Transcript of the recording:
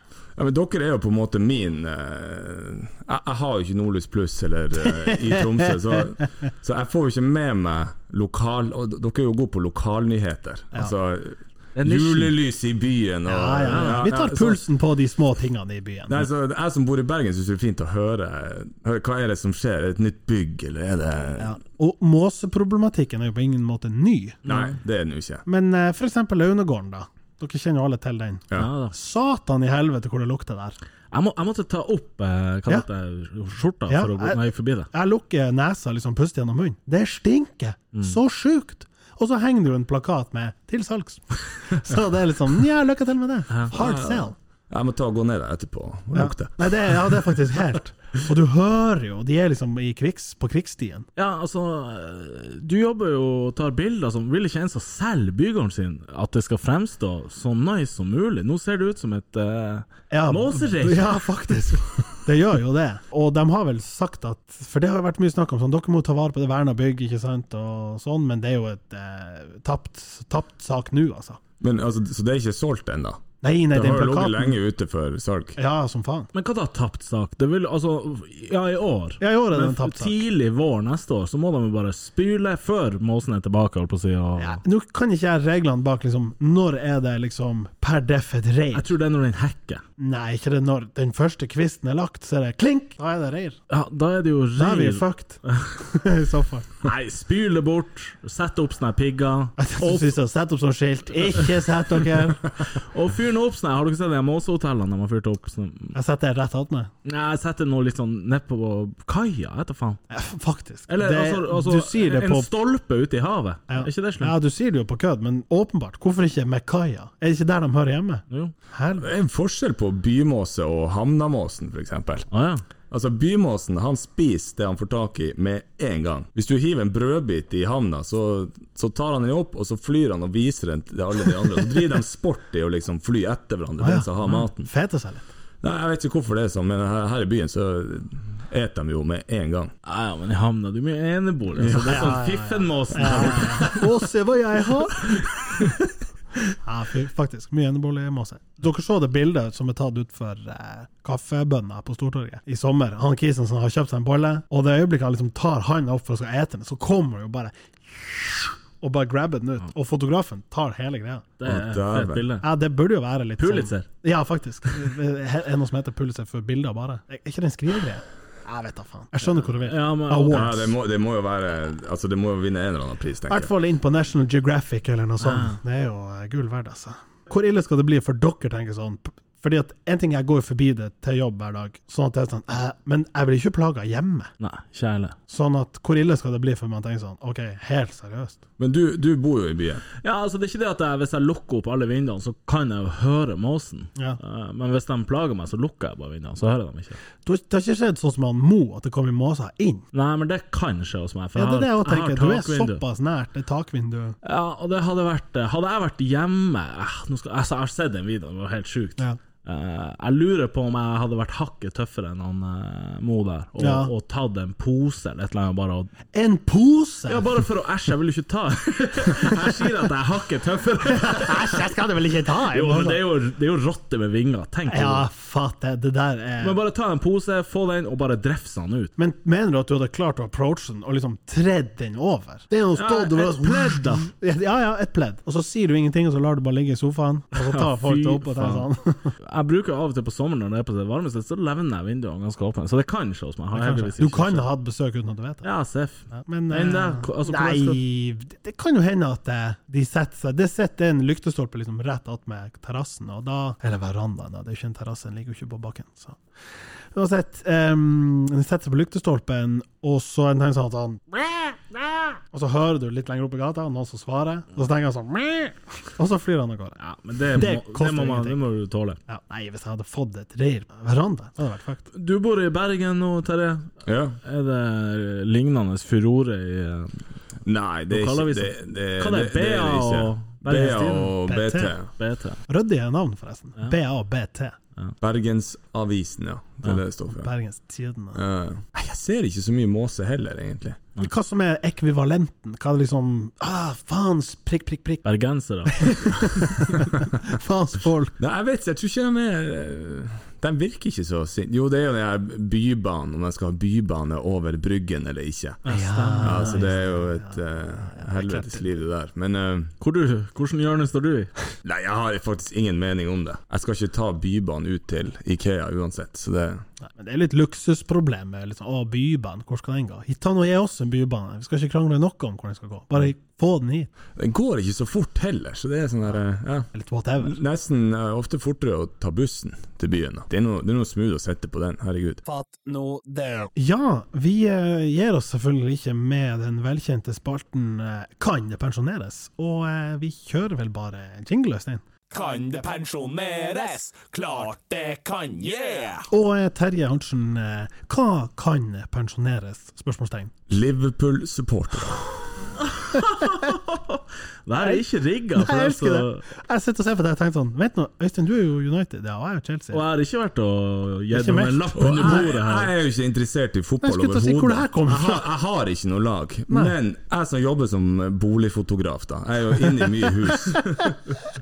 Ja, men dere er jo på en måte min eh, jeg, jeg har jo ikke Nordlys Pluss eller eh, i Tromsø, så, så jeg får jo ikke med meg lokal... Og d- dere er jo gode på lokalnyheter. Altså julelys i byen og Ja, ja, ja. Vi tar ja, så- pulsen på de små tingene i byen. Nei, så Jeg som bor i Bergen, syns det er fint å høre, høre Hva er det som skjer? Er det et nytt bygg, eller er det Ja. Og måseproblematikken er jo på ingen måte ny. Nei, det er det jo ikke. Men eh, for eksempel Launegården, da. Dere kjenner jo alle til den. Ja. Ja da. Satan i helvete hvor det lukter der. Jeg, må, jeg måtte ta opp eh, hva Ja. heter det, skjorta Ja, for å gå jeg- når jeg gikk forbi det. Jeg lukker nesa, liksom puster gjennom munnen. Det stinker! Så sjukt! Og så henger det jo en plakat med 'til salgs'. Så det er liksom Ja, lykke til med det. Hard sell. Jeg må ta og gå ned der etterpå og Ja. lukte. Nei, det er, ja, det er faktisk helt. Og du hører jo, de er liksom i krigs, på krigsstien. Ja, altså eh, Du jobber jo og tar bilder som Vil ikke en som selger bygården sin, at det skal fremstå så nice som mulig? Nå ser det ut som et eh, Ja, måsereir. Ja, faktisk. Det gjør jo det. Og de har vel sagt at For det har jo vært mye snakk om sånn, dere må ta vare på det verna bygg, ikke sant, og sånn, men det er jo et eh, tapt, tapt sak nå, altså. Men altså, Så det er ikke solgt ennå? Nei, nei, Det den har jo ligget plakaten lenge ute for salg. Ja, som faen. Men hva da tapt sak? Det vil, altså, ja, i år. Ja, i år er det Men en tapt sak. tidlig vår neste år så må de jo bare spyle før Måsen er tilbake, holdt på å si. Og... Ja, nå kan ikke jeg reglene bak liksom Når er det liksom per deff et Jeg reir? tror det er når den hacker. Nei, ikke det når den første kvisten er lagt, så er det klink! Da er det reir. Ja, da er det jo Da er vi reir. fucked. I så fall. Nei, spyl det bort. Sett opp sånne pigger. Jeg synes jeg Sett opp sånn skilt. Ikke sett dere! Og fyr nå opp sånne Har dere sett de Måsehotellene de har fyrt opp? Sånn. Jeg setter det rett attmed. Nei, jeg setter noe litt sånn nedpå kaia, vet du faen. Ja, f- Faktisk. Eller Det- altså, altså du sier det en på stolpe ute i havet. Ja. Er ikke det Ja, slutt? du sier det jo på kødd, men åpenbart. Hvorfor ikke med kaia? Er det ikke der de hører hjemme? Jo. Helvete. Det er en forskjell på bymåse og hamnamåsen, f.eks. Å ja. Altså, bymåsen han spiser det han får tak i, med en gang. Hvis du hiver en brødbit i havna, så, så tar han den opp, og så flyr han og viser den til alle de andre. Så driver de sport i å liksom fly etter hverandre, den som har maten. Fete seg litt. Nei, Jeg vet ikke hvorfor det er sånn, men her, her i byen så eter de jo med en gang. Ja, ja, men i havna, du er mye enebolig. Så det er sånn Fiffenmåsen. Å, se hva jeg har! Ja, fy- faktisk. Mye eneboligmåse. Dere så det bildet som er tatt ut for eh, kaffebønna på Stortorget i sommer. Han kisen som har kjøpt seg en bolle, og det øyeblikket han liksom tar handa opp for å skal ete den, så kommer det jo bare og bare grabber den ut. Og fotografen tar hele greia. Det Å, er dæven. et bilde. Ja, det burde jo være litt Pulitzer. Sånn, ja, faktisk. Er det noe som heter Pulitzer for bilder, bare? Er ikke det en skrivegreie? Jeg vet da faen. Jeg skjønner hvor du vil. Ja, men- Ja, Awards. det, må, det må jo være Altså, det må jo vinne en eller annen pris, I hvert tenker jeg. fall inn på National Geographic eller noe sånt. Det er jo eh, gull verdt, altså. Hvor ille skal det bli for dere, tenker jeg sånn? P- Fordi at en ting jeg går forbi det til jobb hver dag, sånn at det er sånn eh, Men jeg blir ikke plaga hjemme. Nei, kjæle. Sånn at hvor ille skal det bli for man tenker sånn OK, helt seriøst. Men du, du bor jo i byen. Ja, altså det er ikke det at jeg, Hvis jeg lukker opp alle vinduene, så kan jeg jo høre måsen. Ja. Eh, Men hvis de plager meg, så lukker jeg bare vinduene, så hører jeg dem ikke. Du har ikke- Det har ikke skjedd sånn som han Mo, at det kommer måser inn. Nei, men det kan skje hos meg. For Ja, det er det jeg har- også tenker. Du er takvindu. såpass nært det takvinduet. Ja, og det hadde vært eh, Hadde jeg vært hjemme eh, nå skal, altså, Jeg har sett den videoen, det var helt sjukt. Ja. Eh, jeg lurer på om jeg hadde vært hakket tøffere enn han eh, Mo der, og, Ja. og tatt en pose eller et eller annet. Bare, og, En pose! ja, bare for å æsje, jeg vil jo ikke ta Jeg sier at jeg er hakket tøffere. Æsj, jeg skal det vel ikke ta? Jo, men det er jo, det er jo rotter med vinger, tenk på Ja, det. fatt det. Det der er Men bare ta en pose, få den, og bare drefse han ut. Men mener du at du hadde klart å approache den og liksom tredd den over? Det er jo stått Ja, over et pledd, da. Ja, ja, et pledd. Og så sier du ingenting, og så lar du bare ligge i sofaen, og så tar Ja, folk fy det opp og tenker sånn. Jeg bruker av og til på sommeren når det er på det varmeste, så levner jeg vinduene ganske åpne. Så det kan skje hos meg. Har jeg heldigvis Du ikke kan skjedd. ha hatt besøk uten at du vet det. Ja, seff. Men Nei, eh, nei, ko- altså, hvordan skal- nei det, det kan jo hende at eh, de setter seg Det sitter en lyktestolpe liksom rett attmed terrassen, og da Eller verandaen, da. Det er jo ikke en terrasse, den ligger jo ikke på bakken. Så. Uansett, um, den setter seg på lyktestolpen, og så er det en sånn at han sånn, Og så hører du litt lenger opp i gata, noen som svarer, og så tenker han sånn "Mæ!" Og så flyr han av gårde. Ja, men det, Det må, det, koster må man, ingenting. det må du tåle. Ja, nei, hvis jeg hadde fått et reir på verandaen, så hadde det vært fucked. Du bor i Bergen nå, Terje. Ja. Er det lignende furore i eh, Nei, det er ikke Lokalavisen. det, det, Hva det er det BA ikke. og BA Bergens og BT. BT. BT? Ryddige navn, forresten. BABT. Bergensavisen, ja. Det er det det står for. Bergens Tidende. Ja. Nei, jeg ser ikke så mye måse heller, egentlig. Hva som er ekvivalenten? Hva er det liksom ah, Faens prikk, prikk, prikk. Bergensere. Faens folk. Nei, jeg vet ikke, jeg tror ikke de er øh, De virker ikke så sinte. Jo, det er jo den her bybanen, om de skal ha bybane over Bryggen eller ikke. Ja, altså det er jo et øh, helvetes liv, det der. Men øh, Hvor du, hvordan hjørne står du i? nei, jeg har faktisk ingen mening om det. Jeg skal ikke ta bybanen ut til Ikea uansett, så det Nei, men det er litt luksusproblem med liksom, å, bybanen, hvor skal den gå? Hitano er også en bybane, vi skal ikke krangle noe om hvor den skal gå. Bare Mm. få den hit. Den går ikke så fort heller, så det er sånn der øh, ja. Eller whatever. Nesten øh, ofte fortere å ta bussen til byen. da. Det er noe, det er noe smooth å sette på den, herregud. Fatt nå det. Ja, vi eh, gir oss selvfølgelig ikke med den velkjente spalten eh, Kan det pensjoneres? Og eh, vi kjører vel bare jingle, Øystein? Kan det pensjoneres? Klart det kan, yeah! Og eh, Terje Arntzen, eh, hva kan pensjoneres? Spørsmålstegn. Liverpool-supporter. Det her er ikke altså. rigga. Nei, jeg elsker det. Jeg sitter og ser på det og tenker sånn Vent nå, Øystein, du er jo United. Ja, jeg er jo Chelsea. Og jeg har ikke vært og gitt Ikke dem meldt. en lapp Og under jeg, bordet jeg her. er jo ikke interessert i Jeg fotball skulle til å si hvor det her kom Jeg, fra. har- jeg har ikke noe lag, men jeg som jobber som eh, boligfotograf, da, jeg er jo inne i mye hus.